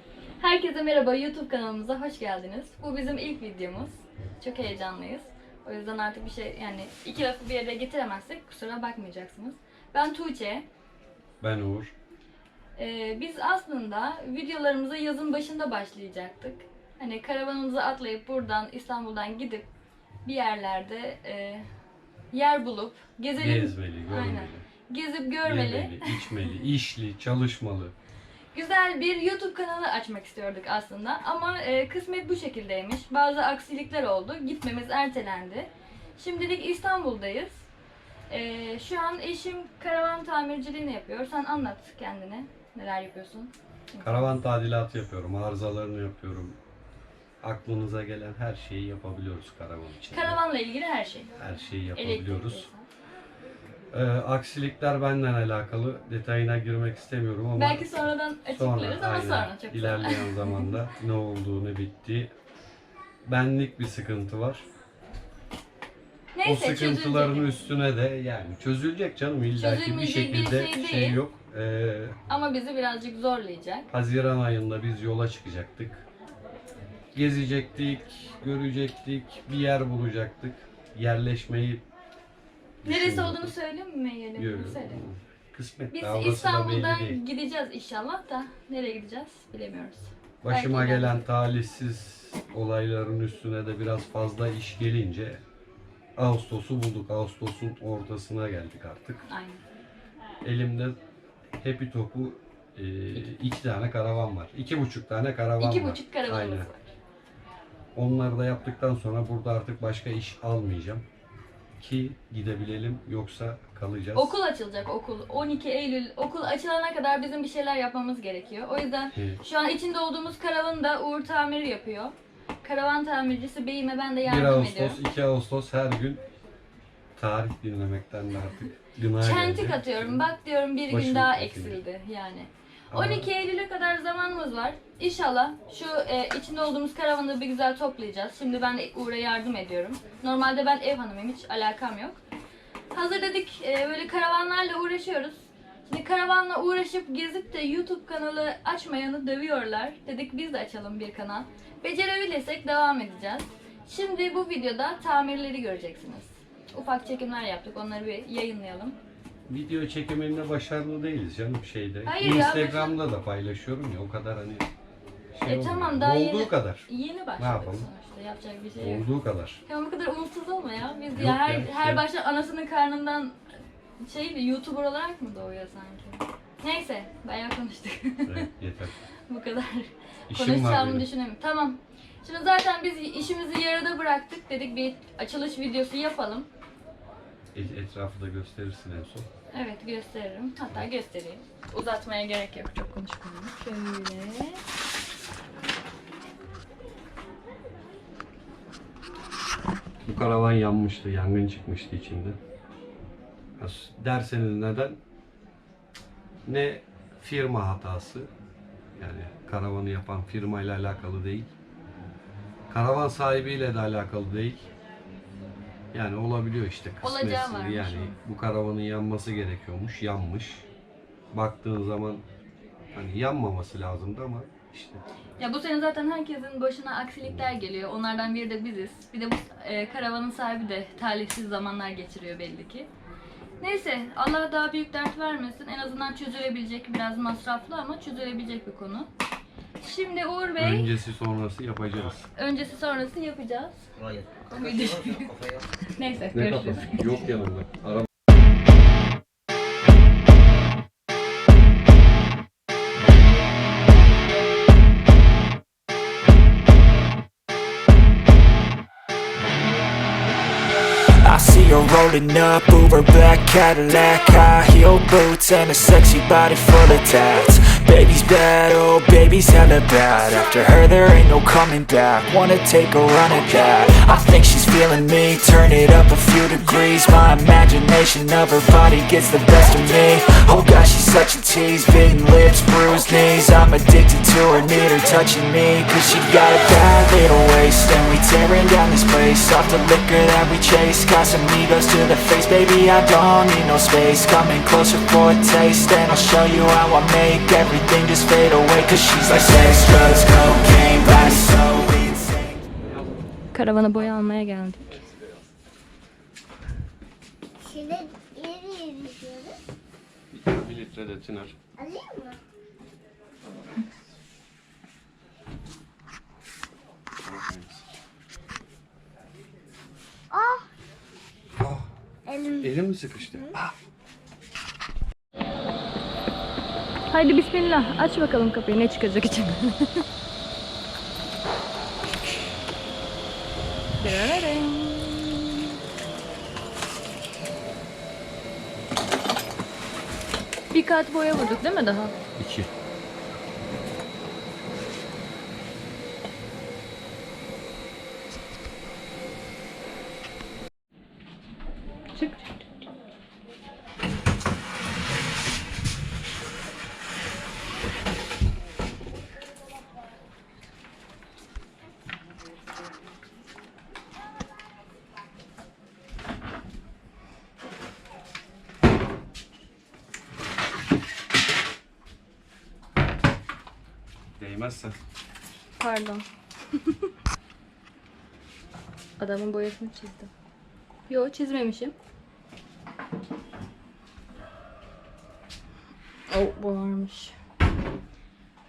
Bu bizim ilk videomuz. Çok heyecanlıyız. O yüzden artık bir şey yani iki lafı bir yere getiremezsek kusura bakmayacaksınız. Ben Tuğçe. Ben Uğur. Ee, biz aslında videolarımıza yazın başında başlayacaktık. Hani karavanımıza atlayıp buradan İstanbul'dan gidip bir yerlerde e, yer bulup gezelim. Gezmeli, görmeli, Aynen. Gezip görmeli. yemeli, içmeli, işli, çalışmalı. Güzel bir YouTube kanalı açmak istiyorduk aslında ama e, kısmet bu şekildeymiş. Bazı aksilikler oldu. Gitmemiz ertelendi. Şimdilik İstanbul'dayız. E, şu an eşim karavan tamirciliğini yapıyor. Sen anlat kendine. Neler yapıyorsun? Karavan tadilatı yapıyorum, arızalarını yapıyorum. Aklınıza gelen her şeyi yapabiliyoruz karavan için. Karavanla ilgili her şey. Her şeyi Elektrik yapabiliyoruz. desen. Ee, aksilikler benden alakalı. Detayına girmek istemiyorum ama Belki sonradan açıklarız ama aynen, sonra çok ilerleyen zamanda ne olduğu ne bitti. Benlik bir sıkıntı var. Neyse o sıkıntıların çözülecek. üstüne de yani çözülecek canım illa ki bir Çözülmeyecek bir şekilde şey şey, değil. yok. Ee, Ama bizi birazcık zorlayacak. Haziran ayında biz yola çıkacaktık. Gezecektik, görecektik, bir yer bulacaktık. Yerleşmeyi Neresi olduğunu söylemeyelim. mi? Yok, Söyle. Kısmet. Biz daha orası da belli İstanbul'dan değil. gideceğiz inşallah da nereye gideceğiz bilemiyoruz. Başıma belki gelen ileride. talihsiz olayların üstüne de biraz fazla iş gelince Ağustos'u bulduk. Ağustos'un ortasına geldik artık. Aynen. Elimde Happy Top'u e, iki tane karavan var. İki buçuk tane karavan İki var. buçuk karavanımız Aynen. var. Onları da yaptıktan sonra burada artık başka iş almayacağım. Ki gidebilelim yoksa kalacağız. Okul açılacak okul. 12 Eylül okul açılana kadar bizim bir şeyler yapmamız gerekiyor. O yüzden Evet. şu an içinde olduğumuz karavanı da Uğur tamir yapıyor. Karavan tamircisi beyime ben de 1 yardım Ağustos, ediyorum. 2 Ağustos her gün tarih dinlemekten de artık gına Çentik atıyorum. Bak diyorum bir gün Başım daha kesildi. eksildi yani. Ama 12 Eylül'e kadar zamanımız var. İnşallah şu e, içinde olduğumuz karavanı bir güzel toplayacağız. Şimdi ben de Uğur'a yardım ediyorum. Normalde ben ev hanımıyım hiç alakam yok. Hazır dedik e, böyle karavanlarla uğraşıyoruz. Şimdi karavanla uğraşıp gezip de YouTube kanalı açmayanı dövüyorlar. Dedik biz de açalım bir kanal. Becerebilirsek devam edeceğiz. Şimdi bu videoda tamirleri göreceksiniz. Ufak çekimler yaptık. Onları bir yayınlayalım. Video çekiminde başarılı değiliz canım şeyde. Hayır ya, Instagram'da da paylaşıyorum ya o kadar hani şey E olmuyor. tamam, daha Olduğu yeni- kadar. Yeni başladık Ne yapalım? sonuçta. Yapacak bir şey yok. Olduğu kadar. Ya bu kadar umutsuz olma ya. Biz Yok ya her, ya, her başta anasının karnından şey YouTuber olarak mı doğuyor sanki? Neyse bayağı konuştuk. Evet, yeter. bu kadar İşim var konuşacağımı benim. düşünemiyorum. Tamam. Şimdi zaten biz işimizi yarıda bıraktık. Dedik bir açılış videosu yapalım. Et- Etrafı da gösterirsin en son. Evet gösteririm. Hatta göstereyim. Uzatmaya gerek yok. Çok konuşmayalım. Şöyle. Bu karavan yanmıştı, yangın çıkmıştı içinde. Derseniz neden? Ne firma hatası, yani karavanı yapan firmayla alakalı değil. Karavan sahibiyle de alakalı değil. Yani olabiliyor işte Olacağı kısmetsiz. varmış Yani onun. bu karavanın yanması gerekiyormuş, yanmış. Baktığın zaman hani yanmaması lazımdı ama işte Ya bu sene zaten herkesin başına aksilikler geliyor. Onlardan biri de biziz. Bir de bu e, karavanın sahibi de talihsiz zamanlar geçiriyor belli ki. Neyse Allah daha büyük dert vermesin. En azından çözülebilecek biraz masraflı ama çözülebilecek bir konu. Şimdi Uğur Bey öncesi sonrası yapacağız. öncesi sonrası yapacağız. Hayır. Neyse Ne görüşürüz. Yok yanımda. Araba I see her rolling up, Uber black Cadillac High heel boots and a sexy body full of tats Baby's bad, oh baby's hella bad. After her there ain't no coming back. Wanna take a run at that. I think she's feeling me, turn it up a few degrees. My imagination of her body gets the best of me. Oh gosh, she's such a tease, big lips, bruised knees. I'm addicted to her, need her touching me. Cause she got a bad little waist. And we tearing down this place. Off the liquor that we chase. Casamigos to the face. Baby, I don't need no space. Coming closer for a taste. And I'll show you how I make everything everything just fade away Cause she's like sex, drugs, cocaine, body so insane Karavana boya almaya geldik. Şimdi nereye gidiyoruz? Bir litre de tiner. Alayım mı? Ah! Elim Elim mi sıkıştı? Haydi bismillah. Aç bakalım kapıyı ne çıkacak. Dırırırım. Bir kat boya vurduk değil mi daha? İki. Değmezsen. Pardon. Adamın boyasını çizdim. Yo çizmemişim. Oh bu varmış.